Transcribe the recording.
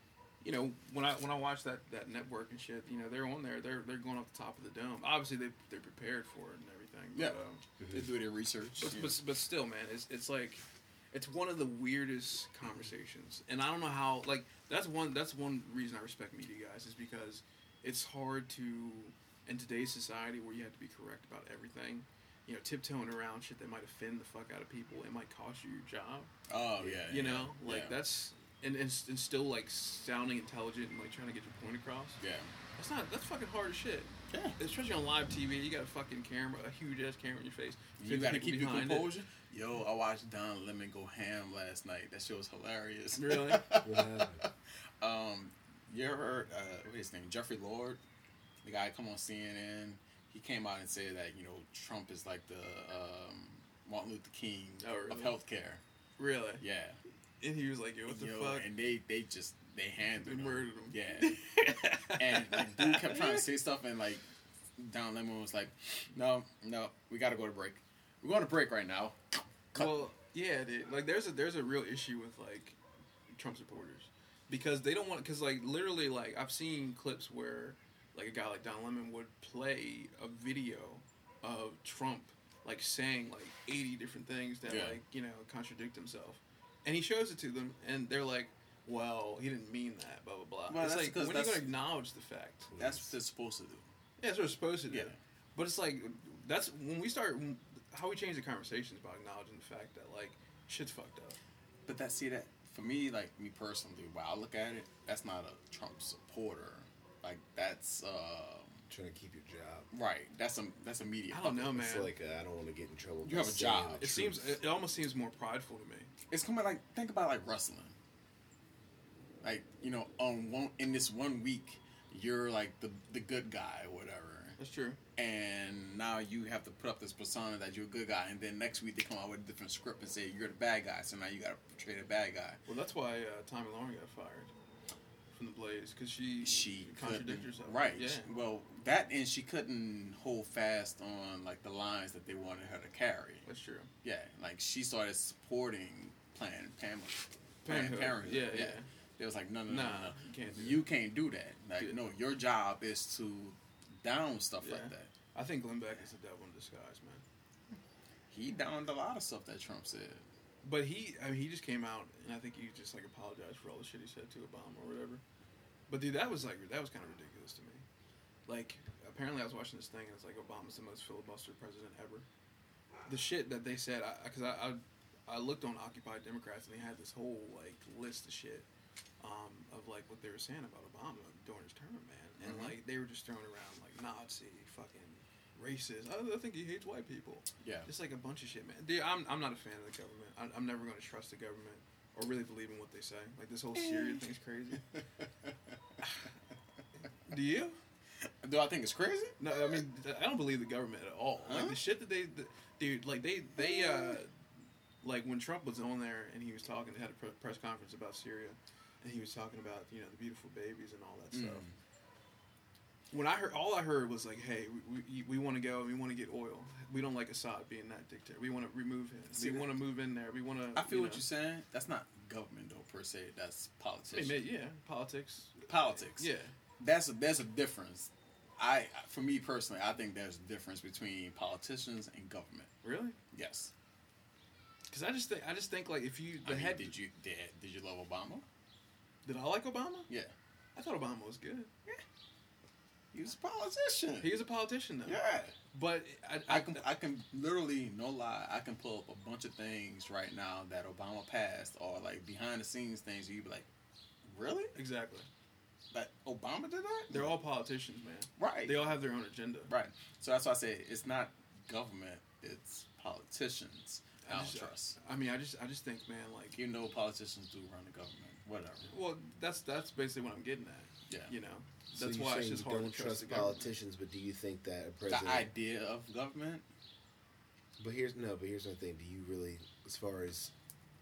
you know when I when I watch that that network and shit, you know they're on there. They're they're going up the top of the dome. Obviously they they're prepared for it and everything. Yeah. But, um, They do their research. but, yeah. but, but still, man, it's it's like it's one of the weirdest conversations, and I don't know how. Like that's one that's one reason I respect media guys is because it's hard to in today's society where you have to be correct about everything. You know, tiptoeing around shit that might offend the fuck out of people. It might cost you your job. oh yeah. You know, yeah, like yeah. that's and, and and still like sounding intelligent and like trying to get your point across. Yeah. That's not that's fucking hard as shit. Yeah. Especially on live TV, you got a fucking camera, a huge ass camera in your face. You 50 gotta people keep your behind composure. Yo, I watched Don Lemon go ham last night. That shit was hilarious. It. Really? What happened? Um, you ever heard, uh, what is his name? Jeffrey Lord, the guy come on CNN. He came out and said that you know Trump is like the um, Martin Luther King Oh, really? of healthcare. really? Yeah. And he was like, "Yo, what the Yo, fuck?" And they they just they handled They him. murdered him. Yeah. and like, dude kept trying to say stuff, and like Don Lemon was like, "No, no, we got to go to break. We're going to break right now." Cut. Well, yeah, dude. Like, there's a there's a real issue with like Trump supporters because they don't want because like literally like I've seen clips where like a guy like Don Lemon would play a video of Trump like saying like 80 different things that Yeah. like you know contradict himself, and he shows it to them, and they're like. Well, he didn't mean that. Blah blah blah. Well, it's that's like 'cause when are you that's- gonna acknowledge the fact? That's what they're supposed to do. Yeah, that's what it's supposed to do. Yeah. But it's like that's when we start when- how we change the conversations by acknowledging the fact that like shit's fucked up. But that see that for me, like me personally, when I look at it, that's not a Trump supporter. Like that's uh, Trying to keep your job. right. That's a that's a media. I don't know, fucker. man. It's like uh, I don't want to get in trouble. You have for a job. saying the It seems it almost seems more prideful to me. It's coming like think about like wrestling. Like you know, on one in this one week, you're like the the good guy, or whatever. That's true. and now you have to put up this persona that you're a good guy, and then next week they come out with a different script and say you're the bad guy, so now you gotta portray the bad guy. Well, that's why uh, Tommy Lauren got fired from the Blaze because she She contradicted couldn't, herself. right? Yeah. she- well, that and she couldn't hold fast on like the lines that they wanted her to carry. That's true. Yeah, like she started supporting Planned Parenthood. Parenthood. Yeah, yeah. They was like, no, no, no, Nah, no, no. you can't do you can't do that. Like, Yeah. no, your job is to down stuff Yeah. like that. I think Glenn Beck is the devil in disguise, man. He downed a lot of stuff that Trump said. But he, I mean, he just came out, and I think he just like apologized for all the shit he said to Obama or whatever. But dude, that was like that was kind of ridiculous to me. Like, apparently, I was watching this thing, and it's like Obama's the most filibuster president ever. The shit that they said, because I, I, I, looked on Occupy Democrats, and they had this whole like list of shit um, of like what they were saying about Obama during his term, man. And Mhm. like they were just throwing around like Nazi, fucking racist. I, I think he hates white people. Yeah. Just like a bunch of shit, man. Dude, I'm, I'm not a fan of the government. I'm, I'm never going to trust the government or really believe in what they say. Like this whole Syria thing's crazy. Do you? Do I think it's crazy? No, I mean th- I don't believe the government at all. Like Huh? the shit that they, the, dude, like they they uh, like when Trump was on there and he was talking, they had a pre- press conference about Syria, and he was talking about you know the beautiful babies and all that Mm. stuff. When I heard, all I heard was like, "Hey, we, we, we want to go. and We want to get oil. We don't like Assad being that dictator. We want to remove him. See, we want to move in there. We want to." I feel what you're saying. That's not government though per se. That's politics. yeah, politics. Politics. Yeah, That's a that's a difference. I for me personally, I think there's a difference between politicians and government. really? Yes. Because I just think I just think like if you the I mean, head did you did, did you love Obama? did I like Obama? Yeah. I thought Obama was good. He was a politician. He is a politician though. yeah. But I, I, I can I can literally no lie I can pull up a bunch of things right now that Obama passed or like behind the scenes things you'd be like, really? exactly. Like Obama did that? They're all politicians, man. right. They all have their own agenda. Right. So that's why I say it's not government, it's politicians. I I don't just, trust. I mean, I just, I just think, man, like, You know, politicians do run the government. Whatever. well, that's that's basically what I'm getting at. Yeah. You know, So that's you're why it's saying just you hard to don't trust, the government. politicians, but do you think that a The president? idea of government, But here's no. But here's my thing. Do you really, as far as